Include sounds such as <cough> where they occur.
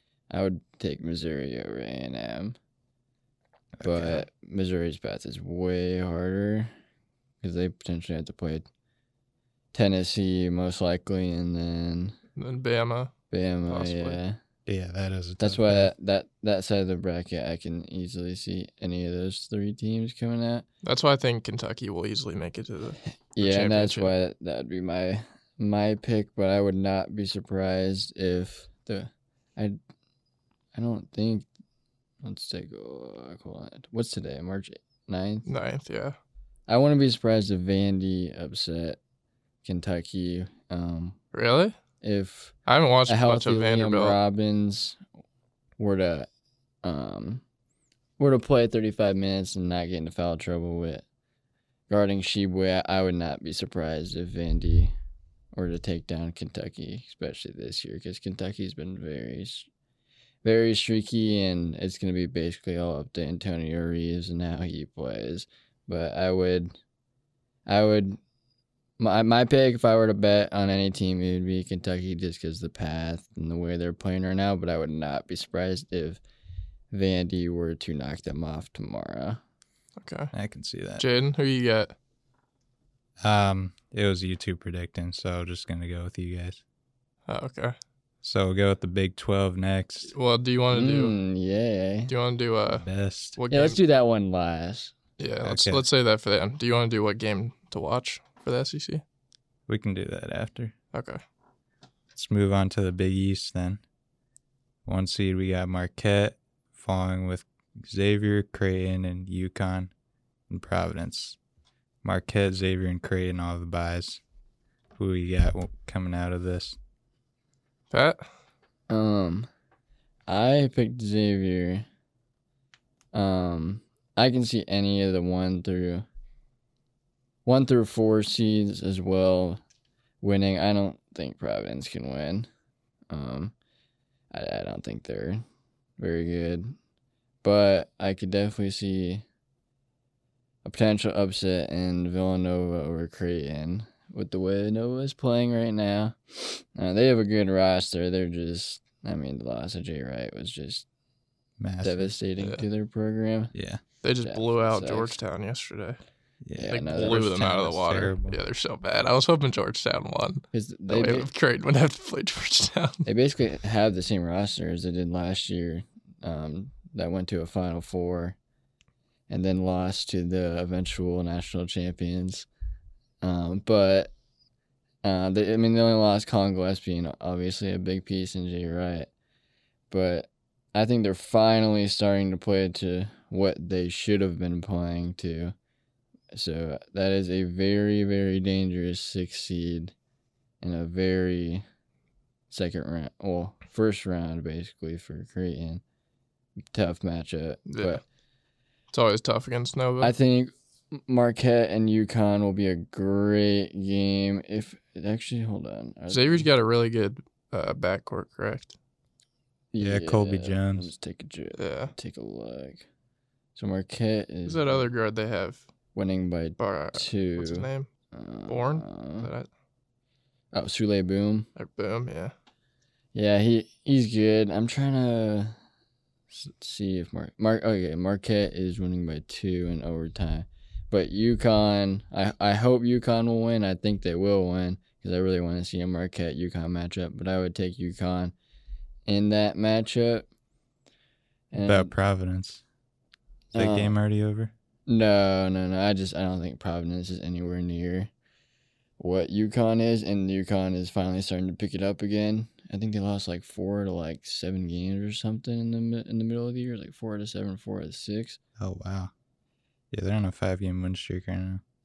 I would take Missouri over A and M. Okay. but Missouri's path is way harder because they potentially have to play Tennessee most likely, and then And then Bama. Bama. Possibly. Yeah, yeah, that is. A that's tough why path. that, that that side of the bracket, I can easily see any of those three teams coming out. That's why I think Kentucky will easily make it to the. Yeah, and that's why championship. that would be my my pick. But I would not be surprised if the I I don't think. Let's take a hold on. What's today? March 9th? Ninth, yeah. I wouldn't be surprised if Vandy upset Kentucky. Um, Really? if I haven't watched a much healthy of Liam Vanderbilt. Robbins were to um were to play 35 minutes and not get into foul trouble with guarding Sheboy, I I would not be surprised if Vandy were to take down Kentucky, especially this year, because Kentucky's been very, s- very streaky, and it's going to be basically all up to Antonio Reeves and how he plays. But I would, I would my, my pick, if I were to bet on any team, it would be Kentucky just because the path and the way they're playing right now. But I would not be surprised if Vandy were to knock them off tomorrow. Okay. I can see that. Jaden, who you got? Um, it was you two predicting, so I'm just gonna go with you guys. Oh, okay. So we'll go with the Big Twelve next. Well, do you want to do? Mm, yeah. Do you want to do uh? Best. What Yeah, game? let's do that one last. yeah, let's Okay. let's say that for them. Do you want to do what game to watch for the SEC? We can do that after. Okay. Let's move on to the Big East then. One seed we got Marquette, following with Xavier, Creighton, and Yukon, and Providence. Marquette, Xavier, and Creighton all the buys. Who we got w- coming out of this? Pat. Um, I picked Xavier. Um, I can see any of the one through one through four seeds as well winning. I don't think Providence can win. Um, I, I don't think they're very good, but I could definitely see a potential upset in Villanova over Creighton with the way Nova's playing right now. Uh, they have a good roster. They're just, I mean, the loss of Jay Wright was just Massive. devastating yeah. to their program. Yeah. They just Yeah, blew out sucks. Georgetown yesterday. Yeah, they no, that blew was- them out that of was the water. terrible. Yeah, they're so bad. I was hoping Georgetown won. Because That they, way ba- Creighton would have to play <laughs> Georgetown. they basically have the same roster as they did last year. Um, that went to a Final Four, and then lost to the eventual national champions. Um, but Uh, they, I mean, they only lost Colin Gillespie, and obviously a big piece in Jay Wright. But I think they're finally starting to play to what they should have been playing to. So that is a very, very dangerous six seed and a very second round, well, first round basically for Creighton. Tough matchup. Yeah. But It's always tough against Nova. I think Marquette and UConn will be a great game. If actually, hold on, Are Xavier's they- got a really good uh, backcourt, correct? Yeah, Colby Jones. Let's take a ju- Yeah. take a look. So Marquette is Who's that other guard they have? winning by Bar- two. what's his name? Uh, Bourne? Is Uh, that it? oh, Sule Boom. Or boom, yeah. Yeah, he he's good. I'm trying to s- see if Mark Mark okay Marquette is winning by two in overtime, but UConn. I I hope UConn will win. I think they will win because I really want to see a Marquette UConn matchup. But I would take UConn in that matchup. And, About Providence. Is that uh, game already over? No, no, no. I just I don't think Providence is anywhere near what UConn is, and UConn is finally starting to pick it up again. I think they lost like four to like seven games or something in the mi- in the middle of the year, like four to seven, four to six. Oh wow. Yeah, they're on a five game win streak right now.